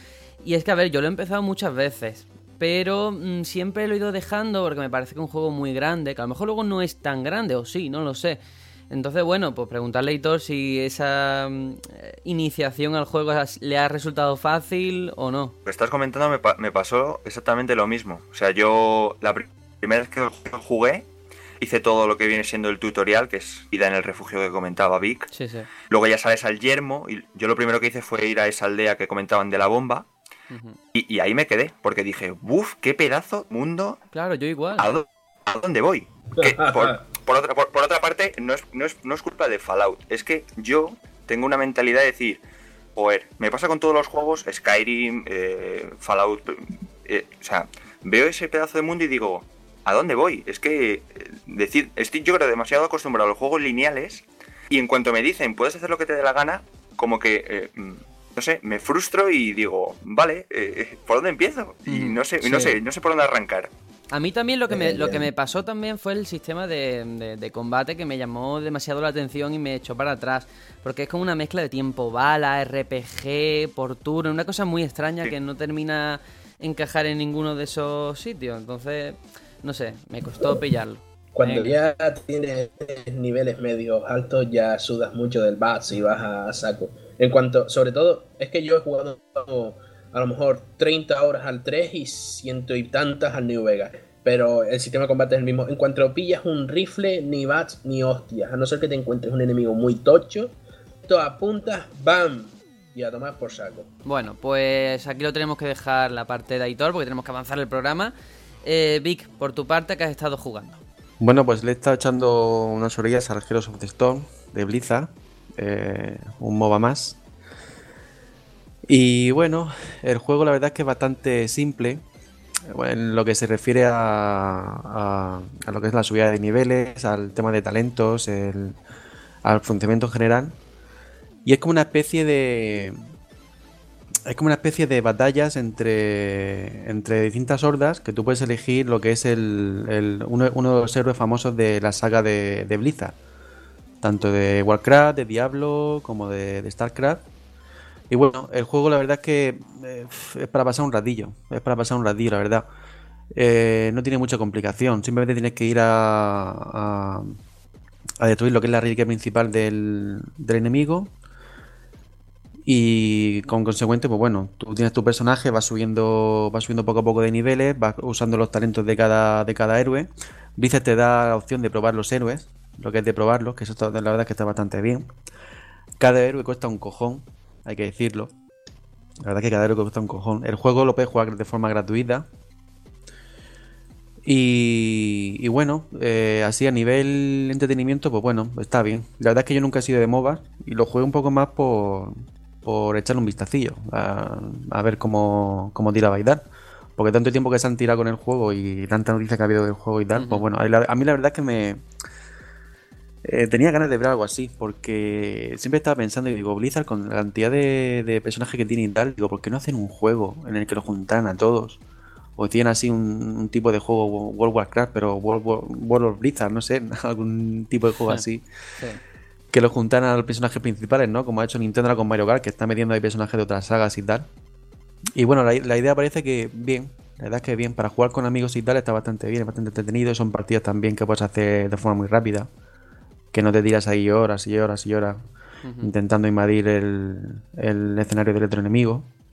Y es que, a ver, yo lo he empezado muchas veces, pero mm, siempre lo he ido dejando porque me parece que es un juego muy grande, que a lo mejor luego no es tan grande, o sí, no lo sé. Entonces, bueno, pues preguntarle a Hitor si esa mm, iniciación al juego le ha resultado fácil o no. Lo que estás comentando me, me pasó exactamente lo mismo. O sea, yo la primera vez que jugué hice todo lo que viene siendo el tutorial, que es vida en el refugio que comentaba Vic. Sí, sí. Luego ya sales al yermo y yo lo primero que hice fue ir a esa aldea que comentaban de la bomba. y, ahí me quedé, porque dije, ¡buf! ¡Qué pedazo mundo! Claro, yo igual. ¿A, dónde voy? por, otra, por, otra parte, no es, no, es, culpa de Fallout. Es que yo tengo una mentalidad de decir, joder, me pasa con todos los juegos, Skyrim, eh, Fallout, eh, o sea, veo ese pedazo de mundo y digo, ¿a dónde voy? Es que, eh, decir, estoy yo creo demasiado acostumbrado a los juegos lineales y en cuanto me dicen, puedes hacer lo que te dé la gana, como que, eh, mm, no sé, me frustro y digo, vale, eh, ¿por dónde empiezo? Y mm, no sé, no sé, no sé por dónde arrancar. A mí también lo que me, lo que me pasó también fue el sistema de, combate que me llamó demasiado la atención y me echó para atrás. Porque es como una mezcla de tiempo bala, RPG, por turno, una cosa muy extraña que no termina encajar en ninguno de esos sitios. Entonces, no sé, me costó pillarlo. Cuando ya tienes niveles medios altos, ya sudas mucho del bats y vas a saco. En cuanto, sobre todo, es que yo he jugado a lo mejor 30 horas al 3 y ciento y tantas al New Vegas. Pero el sistema de combate es el mismo. En cuanto pillas un rifle, ni bats ni hostias. A no ser que te encuentres un enemigo muy tocho, tú apuntas, ¡bam! Y a tomar por saco. Bueno, pues aquí lo tenemos que dejar la parte de editor porque tenemos que avanzar el programa. Eh, Vic, por tu parte, ¿qué has estado jugando? Bueno, pues le he estado echando unas orillas al Heroes of the Storm de Blizzard, eh, un MOBA más. Y bueno, el juego la verdad es que es bastante simple en lo que se refiere a, a, lo que es la subida de niveles, al tema de talentos, al funcionamiento general. Y es como una especie de, es como una especie de batallas entre, entre distintas hordas que tú puedes elegir lo que es el, uno, de los héroes famosos de la saga de, Blizzard. Tanto de Warcraft, de Diablo, como de, Starcraft. Y bueno, el juego la verdad es que eh, es para pasar un ratillo. Es para pasar un ratillo, la verdad. Eh, no tiene mucha complicación. Simplemente tienes que ir a, a, destruir lo que es la reliquia principal del, del enemigo y con consecuente, pues bueno, tú tienes tu personaje, vas subiendo, vas subiendo poco a poco de niveles, vas usando los talentos de cada, de cada héroe. Blizzard te da la opción de probar los héroes, lo que es de probarlos, que eso la verdad es que está bastante bien. Cada héroe cuesta un cojón, hay que decirlo. La verdad es que cada héroe cuesta un cojón. El juego lo puedes jugar de forma gratuita. Y, bueno, eh, así a nivel entretenimiento, pues bueno, está bien. La verdad es que yo nunca he sido de MOBA y lo juego un poco más por, por echarle un vistacillo, a, ver cómo, cómo tira a bailar. Porque tanto tiempo que se han tirado con el juego y tanta noticia que ha habido del juego y tal, pues bueno, a mí la verdad es que me... Eh, tenía ganas de ver algo así, porque siempre estaba pensando y digo, Blizzard con la cantidad de, personajes que tiene y tal, digo, ¿por qué no hacen un juego en el que lo juntan a todos? O tienen así un, tipo de juego World of Warcraft, pero World, World, of Blizzard, no sé, algún tipo de juego así. Que lo juntan a los personajes principales, ¿no? Como ha hecho Nintendo con Mario Kart, que está metiendo ahí personajes de otras sagas y tal. Y bueno, la, idea parece que bien, la verdad es que bien, para jugar con amigos y tal está bastante bien, es bastante entretenido, son partidas también que puedes hacer de forma muy rápida, que no te tiras ahí horas y horas y horas intentando invadir el, escenario del otro enemigo.